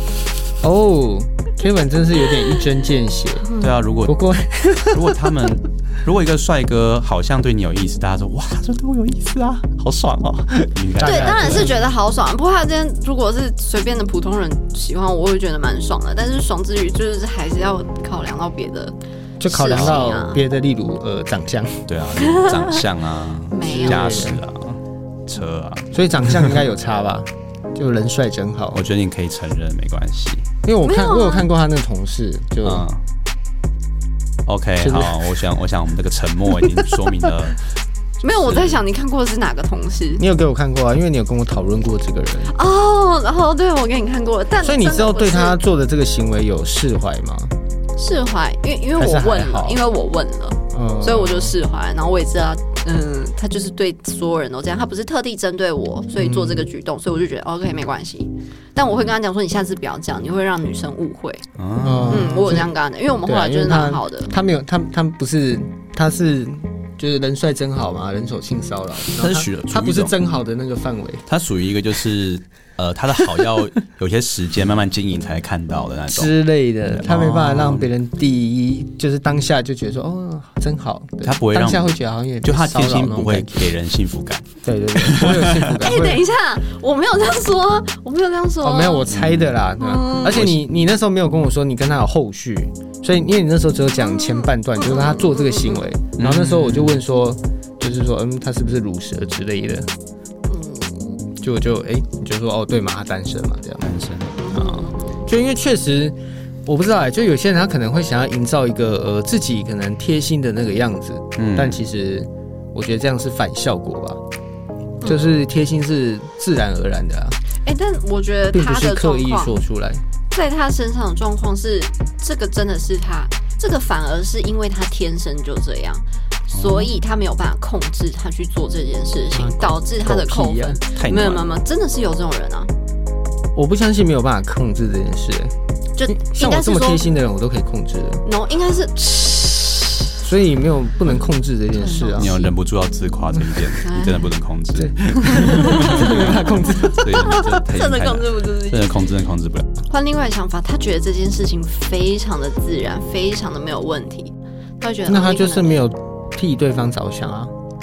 哦，Kevin 真是有点一针见血。嗯对啊，如果不过如果他们，如果一个帅哥好像对你有意思，大家说哇，这对我有意思啊，好爽哦。应该大对，概当然对是觉得好爽。不过他今天如果是随便的普通人喜欢我，我会觉得蛮爽的。但是爽之余，就是还是要考量到别的。就考量到别的，例如呃长相，对啊，长相啊， 没有家世啊，车啊，所以长相应该有差吧？ 就人帅真好我，觉得你可以承认，没关系。因为我看没有啊啊我有看过他那个同事，就嗯，OK，是的好，我想，我想我们这个沉默已经说明了，没有，我在想你看过的是哪个同事你有给我看过啊，因为你有跟我讨论过这个人，哦？然后对我给你看过，但所以你啊真的知道不对是他做的这个行为有释怀吗？释怀，因为因为还是我还问了好，因为我问了，嗯，所以我就释怀。然后我也知道，嗯，他就是对所有人都这样，他不是特地针对我，所以做这个举嗯动，所以我就觉得哦 OK 没关系。但我会跟他讲说，你下次不要这样，你会让女生误会。嗯，嗯嗯，我有这样跟他讲，因为我们后对啊来就是蛮好的。他没有他他不是他是。就是人帅真好嘛，人丑性骚扰。然后他是许了他不处于一是种真好的那个范围他属于一个就是，呃，他的好要有些时间慢慢经营才看到的那种，之类的，他没办法哦让别人第一，就是当下就觉得说哦真好，对他不会让当下会觉得好像有点就他骚扰贴心那种不会感觉给人 幸福感。对对对，不会有幸福感。哎、会有等一下，我没有这样说，哦我没有这样说。哦哦，没有，我猜的啦。对吧而且你你那时候没有跟我说你跟他有后续，所以因为你那时候只有讲前半嗯段，就是他做这个行为，然后那时候我就问说，就是说，嗯，他是不是乳蛇之类的？嗯就我就哎、你就说哦，对嘛，他单身嘛，这样。男生，啊，就因为确实我不知道哎、就有些人他可能会想要营造一个呃自己可能贴心的那个样子，嗯但其实我觉得这样是反效果吧，嗯就是贴心是自然而然的啊，哎、但我觉得并不他是的刻状意况说出来。在他身上的状况是，这个真的是他，这个反而是因为他天生就这样，所以他没有办法控制他去做这件事情哦啊，导致他的狗扣屁啊分。太没暖有没有了没有，真的是有这种人啊，我不相信没有办法控制这件事、哎就应像该我这是么说贴心的人，我都可以控制的， ，no，应该是所以没有不能控制这件事啊你，要忍不住要自夸这一点，哎你真的不能控制， 没办法控制。对，真真的的太控制不住自己真。的控制真的控制不了。换另外的想法，他觉得这件事情非常的自然，非常的没有问题，他会觉得那哦他你就可是能没有替对方着想啊，